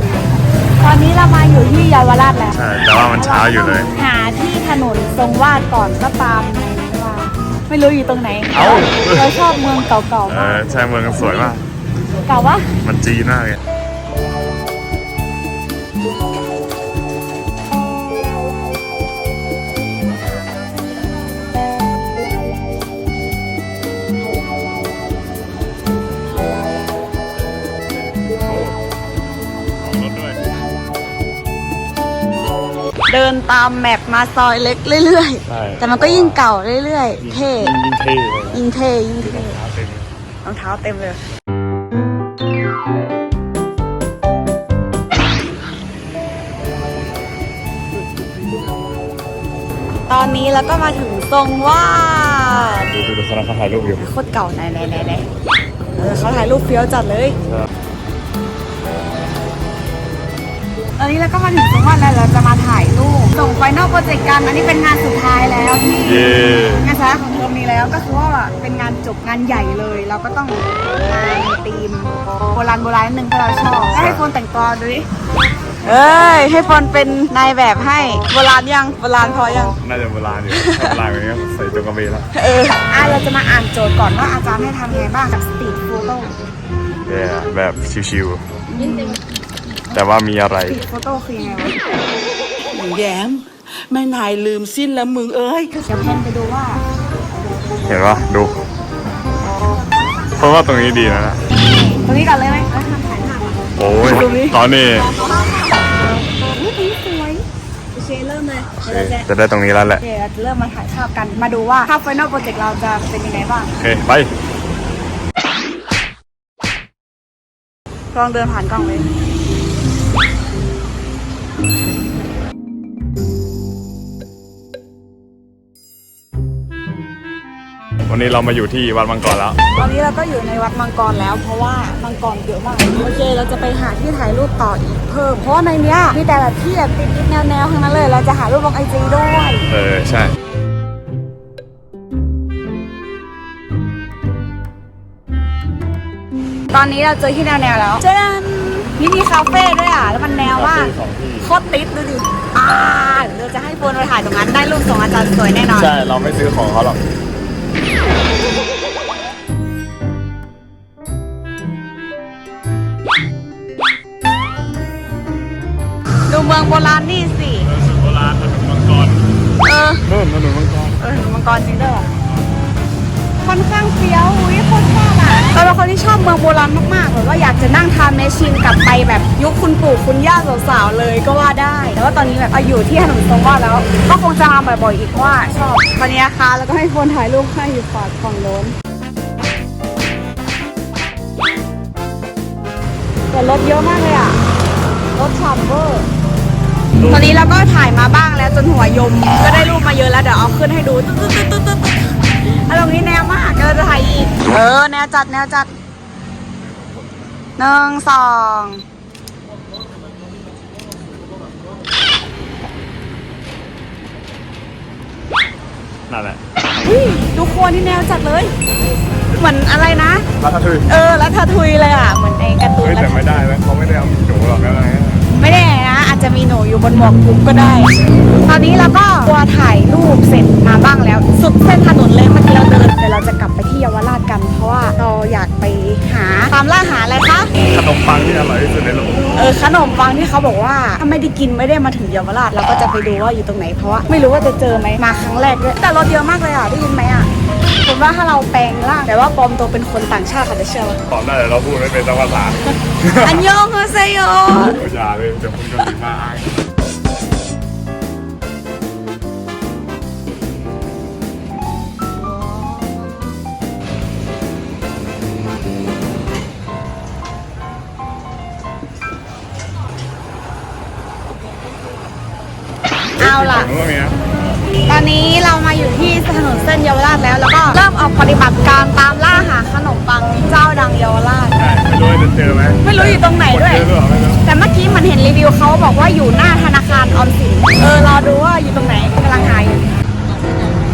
ตอนนี้เรามาอยู่ที่เยาวราชแล้ว ใช่ แต่ว่ามันเช้าอยู่เลย หาที่ถนนทรงวาดก่อนก็ตามในนี้ว่าไม่รู้อยู่ตรงไหนเอ้า เราชอบเมืองเก่าเออใช่เมืองสวยมากๆเก่าวะ มันจีนมากเลย เดินตามแมปมาซอยเล็กเรื่อยใช่ ๆ แต่มันก็ยิ่งเก่าเรื่อยๆ เท่ ยิ่งเท่เลยยิ่งเท่ยิ่งเท่เท้าเต็มรองเท้าเต็มเลย ตอนนี้เราก็มาถึงทรงวาดดูดูดูเขาถ่ายรูปอยู่โคตรเก่าไหนไหนไหนไหนเออเขาถ่ายรูปเฟี้ยวจัดเลยต อนนี้เราก็มาถึงตรงว่าแล้วเราจะมาถ่ายรูปส่งไฟนอลโปรเจกต์กันอันนี้เป็นงานสุดท้ายแล้วที่เย่งานสาระของเทอมนี้แล้วก็คือว่าเป็นงานจบงานใหญ่เลย เราก็ต้องมาในธีมโบราณโบราณนิดนึงเพราะเราชอบก็ให้โฟนแต่งตัวดูดิเอ้ย ให้โฟนเป็นนายแบบให้โบราณยังโบราณพอยัง น่าจะโบราณอยู่ ถ้าโบราณแบบนี้ใส่จงกระเบนแล้วเอออะเราจะมาอ่านโจทย์ก่อนว่าอาจารย์ให้ทำยังไงบ้างกับสตรีทโฟโต้เย่แบบชิวๆ แต่ว่ามีอะไรสตรีทโฟโต้คือยังไงวะหนูแย้มแม่นายลืมสิ้นแล้วมึงเอ้ย เดี๋ยวเพนไปดูว่า เห็นปะดูเพราะว่าตรงนี้ดีนะนะตรงนี้ก่อนเลยไหมแล้วทำถ่ายภาพอะโอ้ยตอนนี้อุ้ยตรงนี้สวยโอเคเริ่มเลยโอเคเดี๋ยวเราจะจะได้ตรงนี้แล้วแหละเดี๋ยวเราจะเริ่มมาถ่ายภาพกัน มาดูว่าภาพไฟนอลโปรเจกต์เราจะเป็นยังไงบ้าง โอเคไปลองเดินผ่านกล้องเลย วันนี้เรามาอยู่ที่วัดมังกรแล้ว ตอนนี้เราก็อยู่ในวัดมังกรแล้ว เพราะว่ามังกรเยอะมากโอเค เราจะไปหาที่ถ่ายรูปต่ออีกเพิ่ม เพราะว่าในเนี้ยมีแต่แบบที่แบบติดๆแนวๆทั้งนั้นเลย เราจะหารูปลงไอจีด้วยเออใช่ตอนนี้เราเจอที่แนวๆแล้วเจนนี่มีคาเฟ่ด้วยอะ แล้วมันแนวมากคาเฟ่สองที่โคตรติดดูดิอ่าเดี๋ยวเราจะให้โฟนมาถ่ายตรงนั้นได้รูปส่งอาจารย์สวยแน่นอน ใช่ เราไม่ซื้อของเขาหรอก โบราณนี่สิโบราณถนนมังกรเออนู่นถนนมังกรเออหนูมังกรจริงด้วยว่ะค่อนข้างเฟี้ยวอุ้ยโคตรชอบอะเราเป็นคนที่ชอบเมืองโบราณมากๆแบบว่าอยากจะนั่งทานแมชชีนกลับไปแบบยุคคุณปู่คุณย่าสาวๆเลยก็ว่าได้ แต่ว่าตอนนี้แบบเอาอยู่ที่ถนนทรงวาดแล้ว ก็คงจะมาบ่อยๆอีกเพราะว่าชอบตอนนี้นะคะแล้วก็ให้คนถ่ายรูปให้อยู่ฝั่งฝั่งโน้นแต่รถเยอะมากเลยอะรถฉ่ำเวอร์ ตอนนี้เราก็ถ่ายมาบ้างแล้วจนหัวยม ก็ได้รูปมาเยอะแล้วเดี๋ยวเอาขึ้นให้ดูตึ๊ดตึ๊ดตึ๊ดตึ๊ดตึ๊ดอารมณ์นี้แนวมากก็จะถ่ายอีก เออ แนวจัดแนวจัดหนึ่งสองนั่นแหละอุ๊ยทุกคนนี่แนวจัดเลย เหมือนอะไรนะรัตทุย เออรัฐทุยเลยอะ เหมือนในการ์ตูนเฮ้ยแต่ไม่ได้นะเขาไม่ได้เอาหนูหรอกอะไรไม่ได้ จจะมีหนูอยู่บนหมวกกรุ๊ปก็ได้ ตอนนี้เราก็ตัวถ่ายรูปเสร็จมาบ้างแล้ว สุดเส้นถนนเลยเมื่อกี้เราเดินเดี๋ยวเราจะกลับไปที่เยาวราชกัน เพราะว่าเราอยากไปหาตามล่าหาอะไรคะขนมปังที่อร่อยที่สุดในโลกเออขนมปังที่เขาบอกว่าถ้าไม่ได้กินไม่ได้มาถึงเยาวราชเราก็จะไปดูว่าอยู่ตรงไหนเพราะว่าไม่รู้ว่าจะเจอไหมมาครั้งแรกด้วยแต่รถเยอะมากเลยอะได้ยินไหมอะ คุณว่าถ้าเราแปลงร่างแต่ว่าปลอมตัวเป็นคนต่างชาติเขาจะเชื่อไหมตอบได้แต่เราพูดไม่เป็นสักภาษาอันยองฮาเซโยอย่าเลยเดี๋ยวคนเกาหลีมาอายเอาล่ะผมว่าไงนะ ตอนนี้เรามาอยู่ที่ถนนเส้นเยาวราชแล้ว แล้วก็เริ่มออกปฏิบัติการตามล่าหาขนมปังเจ้าดังเยาวราชใช่ไม่รู้ว่าจะเจอไหมไม่รู้อยู่ตรงไหนด้วย เจอหรือเปล่าไม่รู้แต่เมื่อกี้มันเห็นรีวิวเขาบอกว่าอยู่หน้าธนาคารออมสิน เออ รอดูว่าอยู่ตรงไหนกำลังหาอยู่